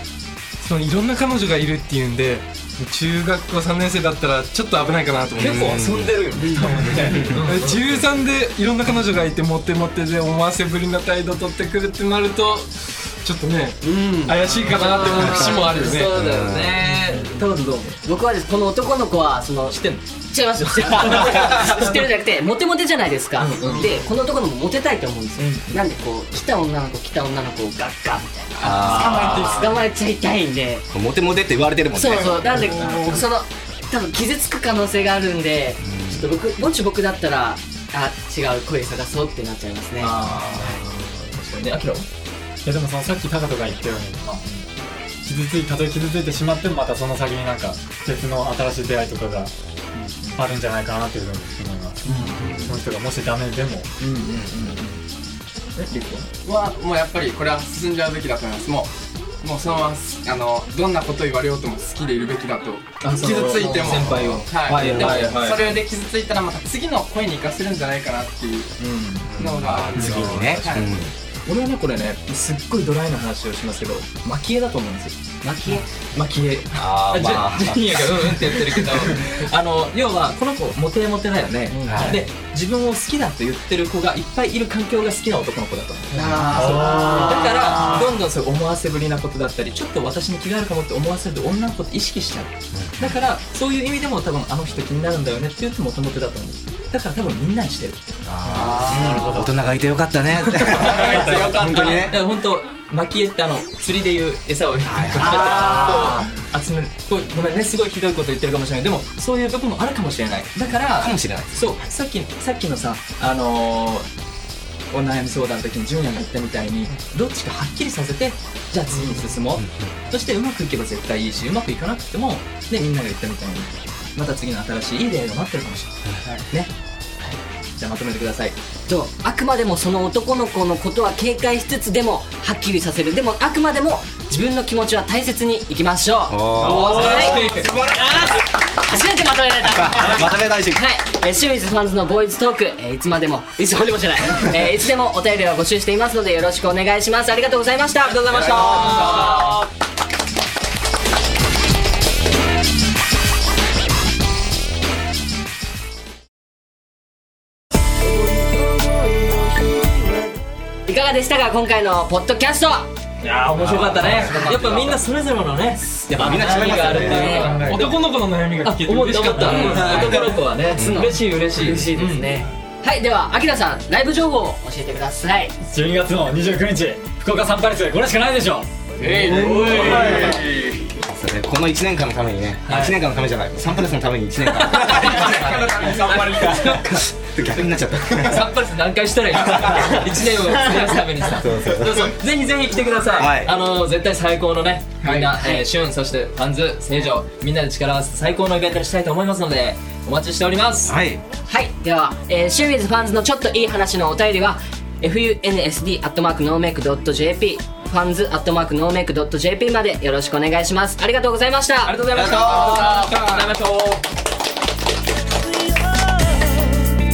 そのいろんな彼女がいるっていうんで中学校3年生だったらちょっと危ないかなと思って結構遊んでるよね13でいろんな彼女がいてモテモテで思わせぶりな態度取ってくるってなるとちょっとね、怪しいかなって思う節もあるよねそうだよねタカトどう思う僕はですこの男の子はその知ってんの違います よ知ってるじゃなくてモテモテじゃないですか、でこの男の子モテたいと思うんですよ、なんでこう来た女の子来た女の子をガッガッみたいなあ捕まえちゃいたいんでーモテモテって言われてるもんねそうそうなんでその多分傷つく可能性があるんでちょっと僕もし僕だったらあ違う恋探そうってなっちゃいますねああ確かにねアキラはいやでもそのさっきタカトが言ったように、まあ、傷ついたとえ傷ついてしまってもまたその先になんか別の新しい出会いとかがあるんじゃないかなというふうに思います、その人がもしダメでもえリップははもうやっぱりこれは進んじゃうべきだと思いますもうもうそのまますあのどんなこと言われようとも好きでいるべきだとあ傷ついてもその先輩をはいはいでもはいはいそれで傷ついたらまた次の恋に生かせるんじゃないかなっていうのがあるの次にねはい俺はねこれねすっごいドライな話をしますけど蒔絵だと思うんですよ蒔絵蒔絵あああジまュジュニアがうんうんって言ってる けどあの要はこの子モテモテだよね、はいで自分を好きだと言ってる子がいっぱいいる環境が好きな男の子だと思うだからどんどんそういう思わせぶりなことだったりちょっと私に気があるかもって思わせる女の子って意識しちゃうだからそういう意味でも多分あの人気になるんだよねって言ってもともとだと思うだから多分みんなにしてるあ大人がいてよかったね本当だにねから本当蒔絵ってあの釣りでいう餌をこうこう集めるこうごめんねすごいひどいこと言ってるかもしれないでもそういう部分もあるかもしれないだからかもしれないですそうさっきさっきのさあのーお悩み相談の時にジュニアが言ったみたいにどっちかはっきりさせてじゃあ次に進もう、そしてうまくいけば絶対いいしうまくいかなくてもでみんなが言ったみたいにまた次の新しいいい出会いが待ってるかもしれない、ねじゃあまとめてくださいとあくまでもその男の子のことは警戒しつつでもはっきりさせるでもあくまでも自分の気持ちは大切にいきましょうはい初めてまとめられたまとめ大臣はい、えー、清水ファンズのボーイズトーク、えーいつまでもいつまでもじゃない、えーいつでもお便りは募集していますのでよろしくお願いしますありがとうございましたありがとうございましたいかがでしたか今回のポッドキャストいやー面白かったねやっぱみんなそれぞれのねやっぱみんな違いがあるっていうのを考えて男の子の悩みが聞けて思っ嬉たし思っかったた男の子はね嬉しい嬉しい嬉しいです ね、はいではあきらさんライブ情報を教えてください12月の29日福岡サンパレスこれしかないでしょそれこの1年間のためにね、1年間のためじゃないサンパレスのために1年間 逆になっちゃった サンパレス何回したらいい ですか1年を費やすためにさそうそうどうぞぜひぜひ来てください、はいあの絶対最高のねみんな、はえー、シュンそしてパンズ成城みんなで力を合わせて最高のイベントにしたいと思いますのでお待ちしておりますはいはいでは、えー、清水ファンズのちょっといい話のお便りは funsd.nomake.jp ファンズ .nomake.jp までよろしくお願いしますありがとうございましたありがとうございましたありがとうございました